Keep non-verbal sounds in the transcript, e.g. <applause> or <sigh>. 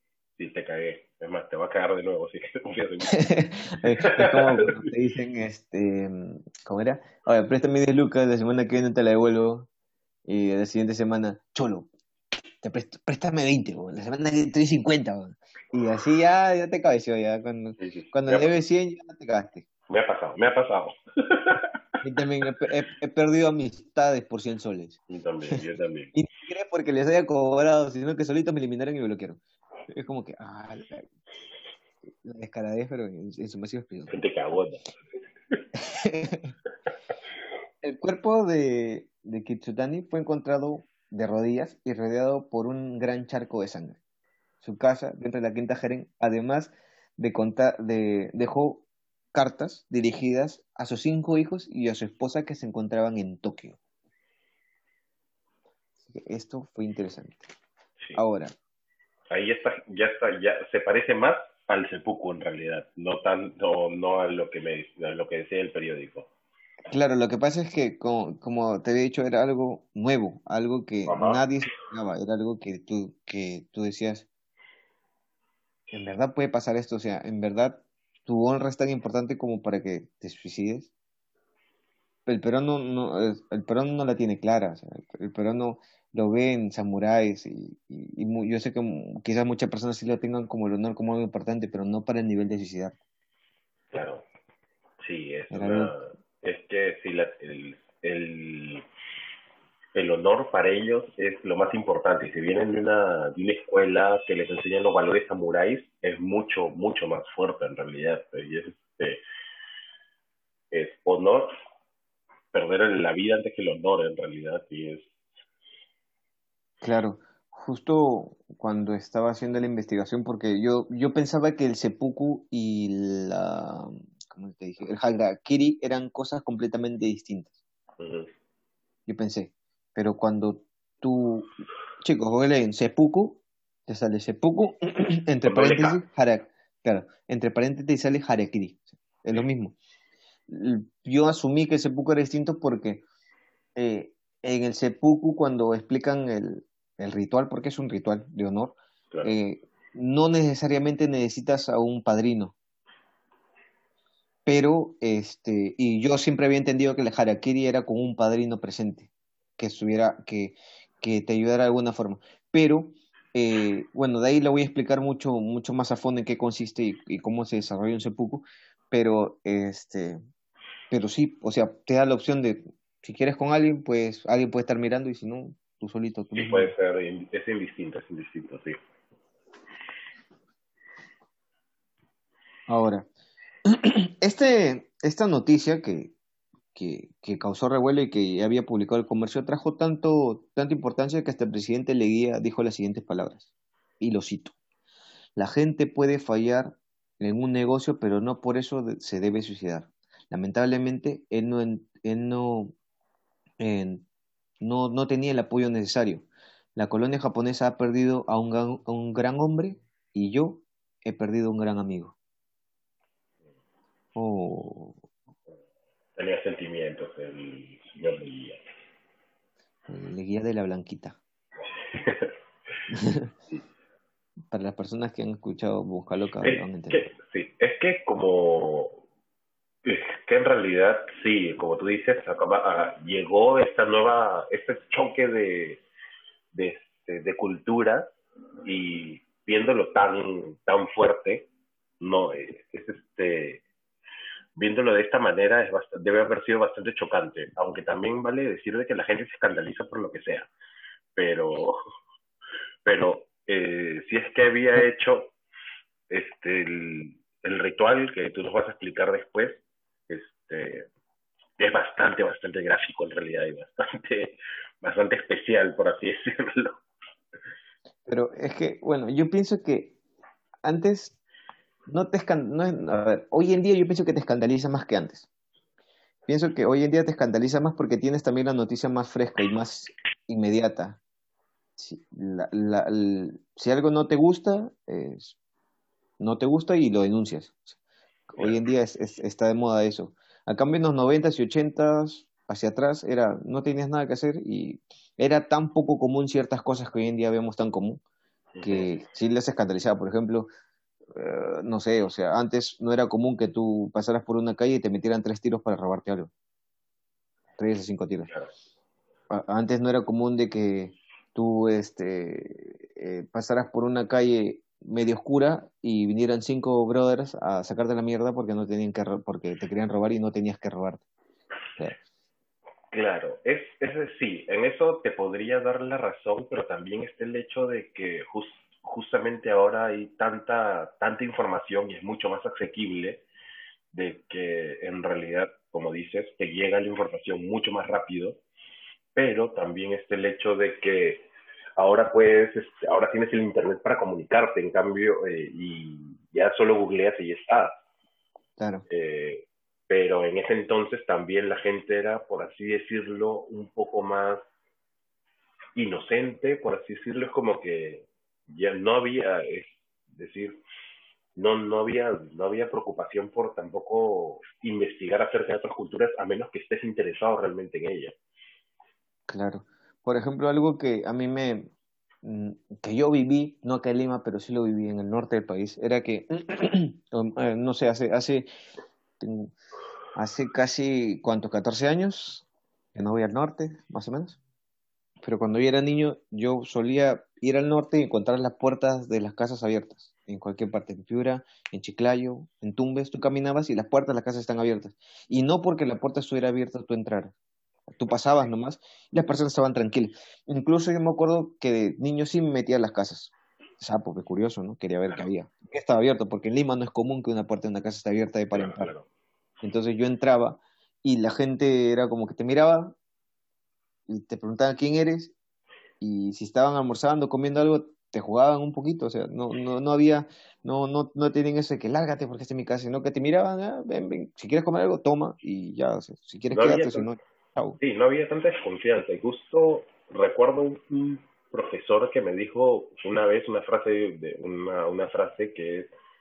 Sí, te cagué. Es más, te va a cagar de nuevo, si confías en mí. es como te dicen, este, ¿cómo era? Oye, préstame 10 lucas, la semana que viene te la devuelvo. Y la siguiente semana, cholo, préstame 20, la semana que estoy 50, y así ya, ya te cabeció, ya cuando, cuando debes 100 ya te cagaste. Me ha pasado, me ha pasado. <laughs> Y también he, perdido amistades por 100 soles. Yo también, yo también. <laughs> Y no crees porque les haya cobrado, sino que solitos me eliminaron y me bloquearon. Es como que, ah, la, la descaradez, pero en, su máximo esplendor. Gente cagona. <laughs> El cuerpo de, de Kitsutani fue encontrado de rodillas y rodeado por un gran charco de sangre. Su casa, dentro de la quinta Jeren, además de contar, de, dejó cartas dirigidas a sus cinco hijos y a su esposa que se encontraban en Tokio. Esto fue interesante. Ahora. Ahí está, ya está, ya se parece más al seppuku en realidad, no tanto, no a lo que me, a lo que decía el periódico. Claro, lo que pasa es que, como, como te había dicho, era algo nuevo, algo que Ajá, nadie se esperaba, era algo que tú, que tú decías, ¿en verdad puede pasar esto? O sea, ¿en verdad tu honra es tan importante como para que te suicides? El peruano no, el, el peruano no la tiene clara, o sea, el, el peruano lo ve en samuráis y, y, yo sé que quizás muchas personas sí lo tengan como el honor como algo importante, pero no para el nivel de suicidar. claro. Sí, es es que sí, la, el, el, el honor para ellos es lo más importante. Si vienen de una, de una escuela que les enseñan los valores samuráis, es mucho, mucho más fuerte en realidad. Y es, este, es honor, perder la vida antes que el honor en realidad. Y es, claro, justo cuando estaba haciendo la investigación, porque yo, yo pensaba que el seppuku y la, ¿cómo te dije? El harakiri eran cosas completamente distintas. uh, Yo pensé, pero cuando tú, chicos, googleen seppuku, te sale seppuku, <clears throat> entre paréntesis, harak, claro, entre paréntesis sale harakiri, es lo mismo. Yo asumí que el seppuku era distinto porque eh, en el seppuku, cuando explican el, el ritual, porque es un ritual de honor, Claro. eh, no necesariamente necesitas a un padrino, pero, este, y yo siempre había entendido que el harakiri era con un padrino presente, que estuviera, que, que te ayudara de alguna forma. Pero, eh, bueno, de ahí le voy a explicar mucho, mucho más a fondo en qué consiste y, y cómo se desarrolla un seppuku, pero, este, pero sí, o sea, te da la opción de, si quieres con alguien, pues alguien puede estar mirando y si no, tú solito, tú Sí, mismo. puede ser, es indistinto, es indistinto, sí. Ahora, <clears throat> este, esta noticia que, causó revuelo y que había publicado el comercio trajo tanto, tanta importancia que hasta el presidente Leguía dijo las siguientes palabras, y lo cito, la gente puede fallar en un negocio, pero no por eso se debe suicidar. Lamentablemente, él no, él no, en- no, no tenía el apoyo necesario. La colonia japonesa ha perdido a un, a un gran hombre y yo he perdido a un gran amigo. Oh, Tenía sentimientos el señor Leguía. Leguía de la Blanquita. <laughs> Para las personas que han escuchado Buscaloca lo Es van a entender. que, sí, es que como, es que en realidad, sí, como tú dices, acaba- ah, llegó esta nueva, este choque de, de, este, de cultura y viéndolo tan, tan fuerte, no, es, es este, viéndolo de esta manera debe haber sido bastante chocante, aunque también vale decir de que la gente se escandaliza por lo que sea, pero, pero eh, si es que había hecho este el, el ritual que tú nos vas a explicar después, este es bastante, bastante gráfico en realidad y bastante, <laughs> bastante especial, por así decirlo. Pero es que, bueno, yo pienso que antes no te escan- no es- a ver, hoy en día yo pienso que te escandaliza más que antes. Pienso que hoy en día te escandaliza más porque tienes también la noticia más fresca y más inmediata. Si, la- la- el- si algo no te gusta, no te gusta y lo denuncias. Hoy en día es- es- está de moda eso. A cambio en los noventas y ochentas, hacia atrás, era, no tenías nada que hacer y era tan poco común ciertas cosas que hoy en día vemos tan común que sí les escandalizaba. Por ejemplo, eh, no sé, o sea, antes no era común que tú pasaras por una calle y te metieran tres tiros para robarte algo. Tres o cinco tiros. Antes no era común de que tú este, eh, pasaras por una calle medio oscura y vinieran cinco brothers a sacarte la mierda porque no tenían que porque te querían robar y no tenías que robarte. O sea, Claro, es, es sí, en eso te podría dar la razón, pero también está el hecho de que jus- justamente ahora hay tanta, tanta información y es mucho más asequible de que en realidad, como dices, te llega la información mucho más rápido, pero también está el hecho de que ahora puedes, este, ahora tienes el internet para comunicarte, en cambio, eh, y ya solo googleas y ya está. claro. Eh, pero en ese entonces también la gente era, por así decirlo, un poco más inocente, por así decirlo, es como que ya no había, es decir, no, no, había, no había preocupación por tampoco investigar acerca de otras culturas a menos que estés interesado realmente en ellas. Claro. Por ejemplo, algo que a mí me, mm, que yo viví, no acá en Lima, pero sí lo viví en el norte del país, era que, <clears throat> eh, no sé, hace, hace, hace casi, ¿cuántos? 14 años, que no voy al norte, más o menos. Pero cuando yo era niño, yo solía ir al norte y encontrar las puertas de las casas abiertas, en cualquier parte, en Piura, en Chiclayo, en Tumbes, tú caminabas y las puertas de las casas están abiertas. Y no porque la puerta estuviera abierta tú entraras. Tú pasabas nomás y las personas estaban tranquilas. Incluso yo me acuerdo que de niño sí me metía a las casas. Sapo, qué curioso, ¿no? Quería ver qué había. ¿Qué estaba abierto? Porque en Lima no es común que una puerta de una casa esté abierta de para entrar. Entonces yo entraba y la gente era como que te miraba y te preguntaban quién eres y si estaban almorzando, comiendo algo, te jugaban un poquito, o sea, no, no, no había, no, no, no tienen eso de que lárgate porque es en mi casa, sino que te miraban, ah, ven, ven, si quieres comer algo, toma y ya, si quieres quédate, si no, chao. Sí, no había tanta desconfianza y justo recuerdo un, profesor que me dijo una vez una frase, de, una, una frase que es